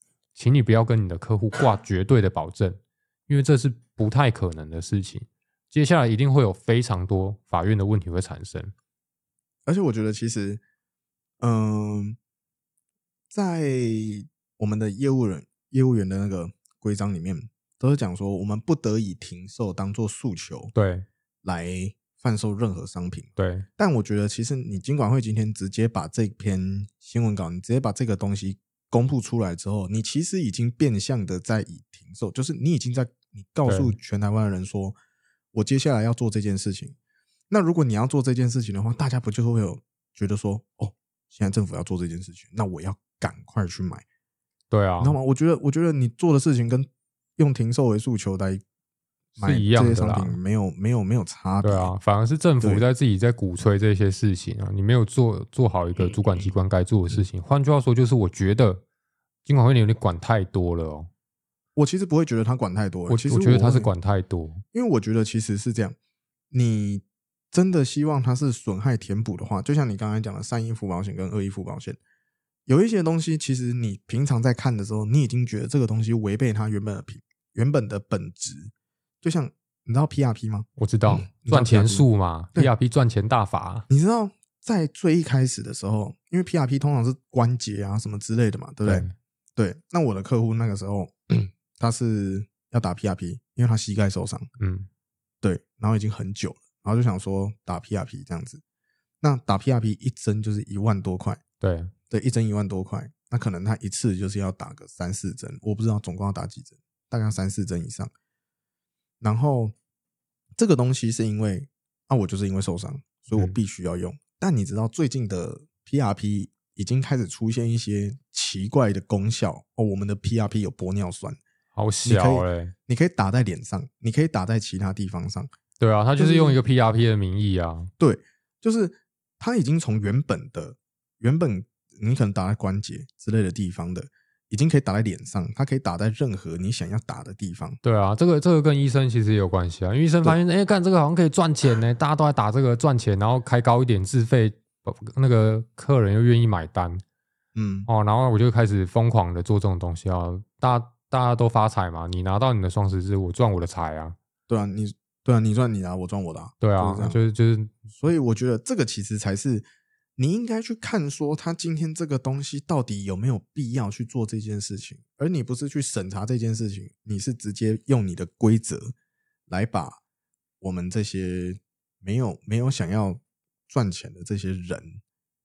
请你不要跟你的客户挂绝对的保证，因为这是不太可能的事情。接下来一定会有非常多法院的问题会产生。而且我觉得其实，嗯、在我们的业务人业务员的那个规章里面，都是讲说我们不得以停售当做诉求对来贩售任何商品。对但我觉得，其实你尽管会今天直接把这篇新闻稿，你直接把这个东西公布出来之后，你其实已经变相的在以停售，就是你已经在你告诉全台湾的人说，我接下来要做这件事情。那如果你要做这件事情的话，大家不就会有觉得说，哦，现在政府要做这件事情，那我要赶快去买，对啊你知道，吗？我觉得，我觉得你做的事情跟用停售为诉求来买是一样这些商品没有没有没有差别。对啊，反而是政府对在自己在鼓吹这些事情啊，你没有做做好一个主管机关该做的事情。换句话说，就是我觉得金管会你有点管太多了哦。我其实不会觉得他管太多，我其实我觉得他是会管太多。因为我觉得其实是这样，你真的希望他是损害填补的话，就像你刚才讲的三一付保险跟二一付保险，有一些东西其实你平常在看的时候，你已经觉得这个东西违背它原本的品原本的本质，就像你知道 PRP 吗？我知道赚钱术嘛，PRP 赚钱大法。你知道在最一开始的时候，因为 PRP 通常是关节啊什么之类的嘛，对不对？对，那我的客户那个时候他是要打 PRP，因为他膝盖受伤，嗯，对，然后已经很久了，然后就想说打 PRP 这样子。那打 PRP 一针就是一万多块，对，对，一针一万多块，那可能他一次就是要打个三四针，我不知道总共要打几针，大概三四针以上。然后这个东西是因为啊，我就是因为受伤，所以我嗯必须要用。但你知道最近的 PRP 已经开始出现一些奇怪的功效哦，我们的 PRP 有玻尿酸，好小嘞。你可以打在脸上，你可以打在其他地方上，对啊，他就就是是用一个 PRP 的名义啊。对，就是他已经从原本的原本你可能打在关节之类的地方的，已经可以打在脸上，它可以打在任何你想要打的地方。对啊，这个这个跟医生其实也有关系啊，因为医生发现，哎，干这个好像可以赚钱呢，大家都在打这个赚钱，然后开高一点自费，那个客人又愿意买单嗯，哦，然后我就开始疯狂的做这种东西啊，大大家都发财嘛，你拿到你的双十字，我赚我的财啊，对啊，你对啊，你赚你的啊，我赚我的、啊。对啊就是就是所以我觉得这个其实才是你应该去看，说他今天这个东西到底有没有必要去做这件事情，而你不是去审查这件事情，你是直接用你的规则来把我们这些没有没有想要赚钱的这些人，